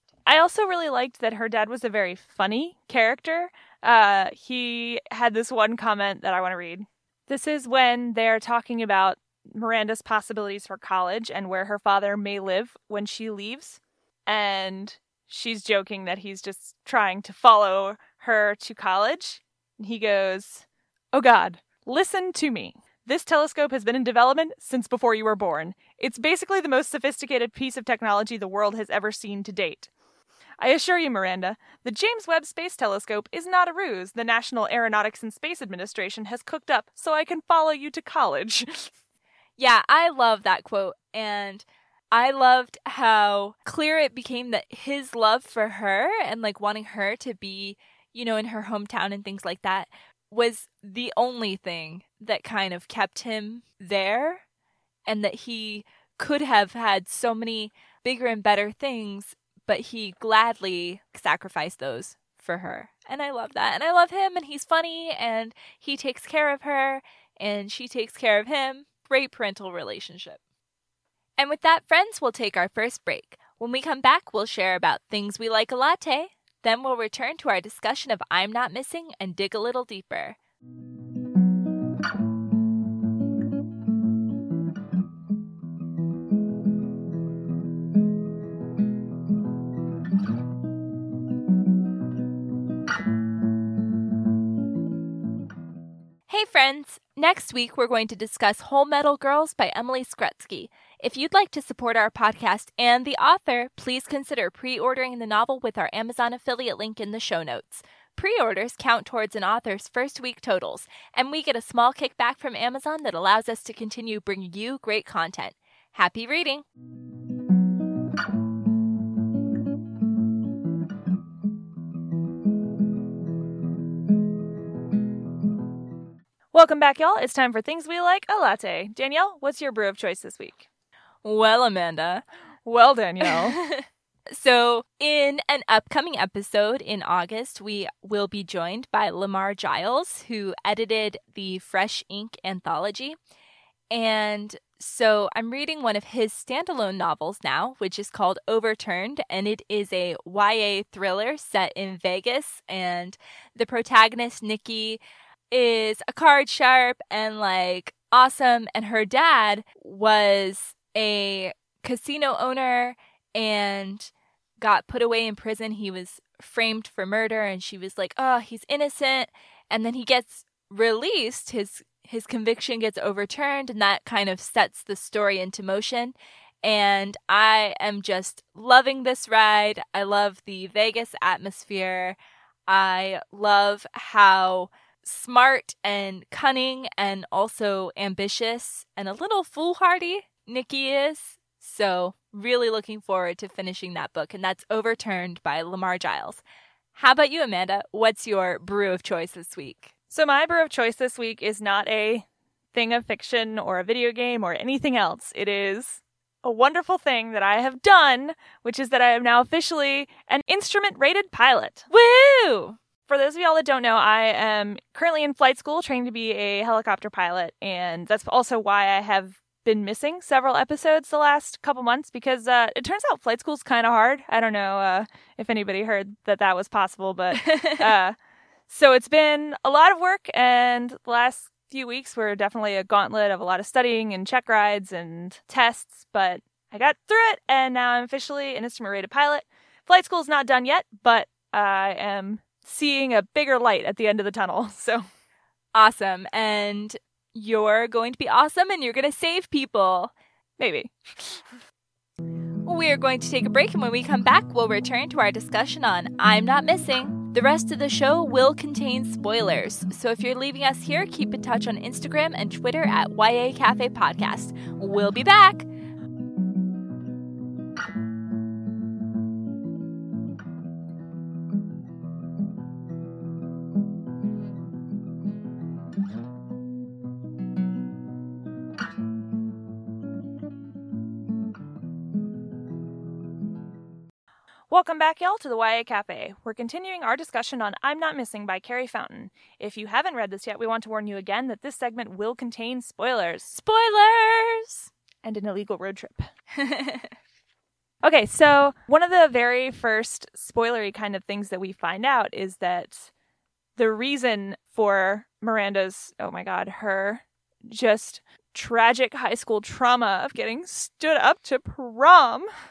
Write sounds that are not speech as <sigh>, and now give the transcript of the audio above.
I also really liked that her dad was a very funny character. Uh, he had this one comment that I want to read. This is when they're talking about Miranda's possibilities for college and where her father may live when she leaves. And she's joking that he's just trying to follow her to college. And he goes, Oh God, listen to me. This telescope has been in development since before you were born. It's basically the most sophisticated piece of technology the world has ever seen to date. I assure you, Miranda, the James Webb Space Telescope is not a ruse the National Aeronautics and Space Administration has cooked up so I can follow you to college. <laughs> yeah, I love that quote. And I loved how clear it became that his love for her and like wanting her to be, you know, in her hometown and things like that was the only thing that kind of kept him there and that he could have had so many bigger and better things but he gladly sacrificed those for her and i love that and i love him and he's funny and he takes care of her and she takes care of him great parental relationship And with that, friends, we'll take our first break. When we come back, we'll share about things we like a latte. Then we'll return to our discussion of I'm Not Missing and dig a little deeper. Friends! Next week we're going to discuss Hull Metal Girls by Emily Skrutskie. If you'd like to support our podcast and the author, please consider pre ordering the novel with our Amazon affiliate link in the show notes. Pre orders count towards an author's first week totals, and we get a small kickback from Amazon that allows us to continue bringing you great content. Happy reading! Welcome back, y'all. It's time for Things We Like a Latte. Danielle, what's your brew of choice this week? Well, Amanda. Well, Danielle. <laughs> so, in an upcoming episode in August, we will be joined by Lamar Giles, who edited the Fresh Ink anthology. And so, I'm reading one of his standalone novels now, which is called Overturned, and it is a YA thriller set in Vegas. And the protagonist, Nikki, is a card sharp and like awesome. And her dad was a casino owner and got put away in prison. He was framed for murder and she was like, "Oh, he's innocent." And then he gets released. His his conviction gets overturned and that kind of sets the story into motion. And I am just loving this ride. I love the Vegas atmosphere. I love how smart and cunning and also ambitious and a little foolhardy Nikki is. So, really looking forward to finishing that book, and that's Overturned by Lamar Giles. How about you, Amanda? What's your brew of choice this week? So, my brew of choice this week is not a thing of fiction or a video game or anything else. It is a wonderful thing that I have done, which is that I am now officially an instrument rated pilot. Woo! For those of y'all that don't know, I am currently in flight school training to be a helicopter pilot, and that's also why I have been missing several episodes the last couple months because uh, it turns out flight school's kind of hard. I don't know uh, if anybody heard that that was possible, but <laughs> uh, so it's been a lot of work, and the last few weeks were definitely a gauntlet of a lot of studying and check rides and tests, but I got through it, and now I'm officially an instrument rated pilot. Flight school's not done yet, but I am seeing a bigger light at the end of the tunnel. <laughs> So awesome. And you're going to be awesome and you're going to save people. Maybe. we are going to take a break, and when we come back, we'll return to our discussion on I'm Not Missing. The rest of the show will contain spoilers, so if you're leaving us here, keep in touch on Instagram and Twitter at YA Cafe Podcast. We'll be back. Welcome back, y'all, to the YA Cafe. We're continuing our discussion on I'm Not Missing by Carrie Fountain. If you haven't read this yet, we want to warn you again that this segment will contain spoilers. Spoilers! And an illegal road trip. <laughs> okay, so one of the very first spoilery kind of things that we find out is that the reason for Miranda's, oh my god, her just tragic high school trauma of getting stood up to prom